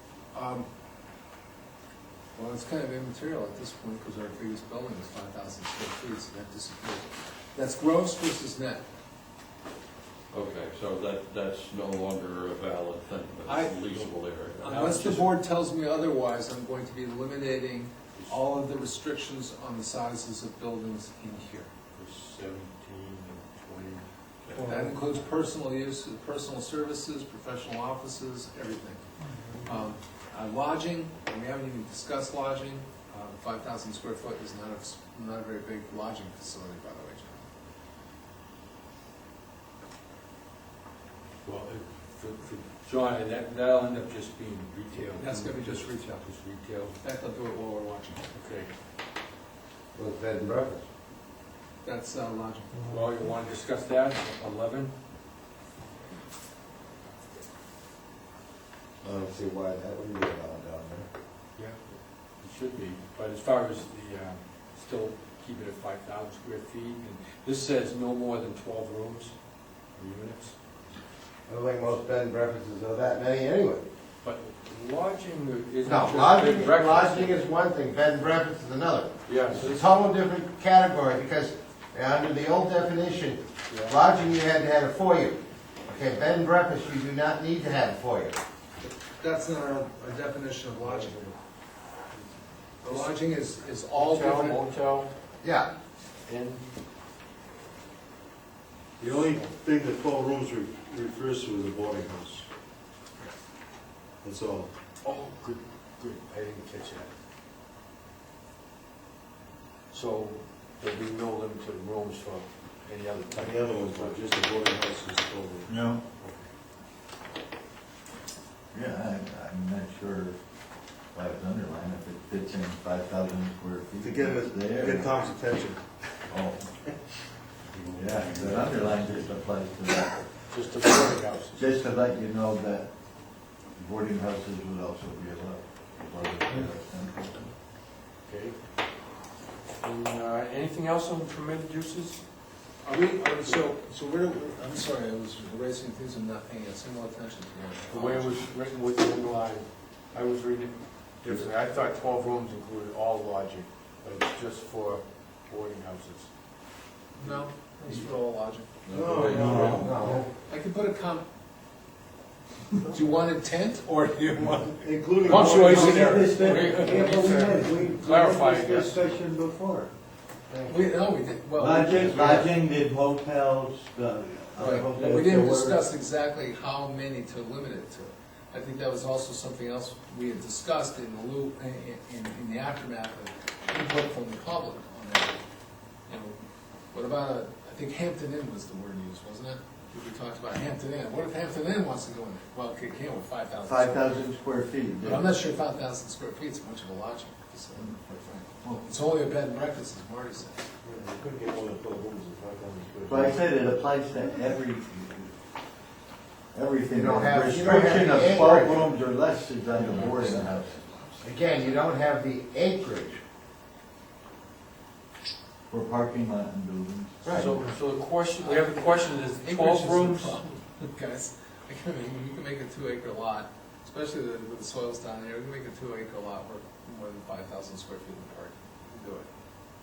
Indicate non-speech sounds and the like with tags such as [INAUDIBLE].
Um, Well, it's kind of immaterial at this point, because our biggest building is five thousand square feet, so that disappears. That's gross versus net. Okay, so that, that's no longer a valid thing, I- but it's leasable area. Unless the board tells me otherwise, I'm going to be eliminating all of the restrictions on the sizes of buildings in here. Seventeen and That includes personal use, personal services, professional offices, everything. Um, uh, Lodging, and we haven't even discussed lodging, Uh, five thousand square foot is not a, s- not a very big lodging facility, by the way, John. twenty. Well, it- for, for John, and that, that'll end up just being retail. That's gonna be just retail. Just retail, In fact, I'll do it while we're watching. okay. Well, bed and breakfast. That's uh, lodging. Well, you wanna discuss that, eleven? I don't see why that wouldn't be allowed down there. Yeah. It should be, but as far as the, uh, still keep it at five thousand square feet, and this says no more than twelve rooms or units. I don't think most bed and breakfasts are that many anyway. But lodging is No, not just bed lodging, and breakfast. lodging is one thing, bed and breakfast is another. It's Yes, a total different category, because uh, under the old definition, yeah. lodging you had to have a foyer. Okay, bed and breakfast, you do not need to have a foyer. That's not our our definition of lodging. The lodging is, is all Hotel, different. motel, Yeah, inn. The only thing that twelve rooms re- refers to is a boarding house. That's all. Oh, good, good, I didn't catch that. So there'll be no limited rooms for any other type? And the other ones, but just a boarding house is twelve rooms. No. Yeah, I, I'm not sure why it's underlined, if it fits in five thousand square feet. To get it's there. get Tom's attention. Oh. Yeah, the underline just applies to that, Just the boarding houses? just to let you know that boarding houses would also be allowed. Boarding houses. Okay. And, uh, anything else on permitted uses? Are we, are- so, so where, I'm sorry, I was erasing things and not paying a single attention to The them. way it was written was underlined, I was reading it differently, I thought twelve rooms included all lodging, but it's just for boarding houses. No, it's for all lodging. No, Oh, Oh, no, no. I can put a com, do you want a tent [LAUGHS] or do you want? Including. Punctuation error. Yeah, but we had, we- we. Clarify, I had guess. this discussion before. We, no, we did, well. we- Lodging, lodging did motels, the. uh, Right, we didn't discuss exactly how many to limit it to. I think that was also something else we had discussed in the loop, in, in, in the aftermath of input from the public on that. You know, what about, a- I think Hampton Inn was the word used, wasn't it? We talked about Hampton Inn, what if Hampton Inn wants to go in there? Well, it can't with five thousand. Five thousand square feet. But I'm not sure five thousand square feet is much of a lodging facility, quite frankly. It's only a bed and breakfast, as Marty said. You couldn't get more than twelve rooms in five thousand square feet. But I said it applies to every, everything. You don't have- you don't have Restriction the of twelve acreage. rooms or less is on the boarding house. Again, you don't have the acreage. For parking lot and buildings. So, so the question, we have a question, is Acreage is twelve the rooms? problem, [LAUGHS] Guys, I can, make- you can make a two acre lot, especially the- with the soils down there, you can make a two acre lot worth more than five thousand square feet of parking. You can do it.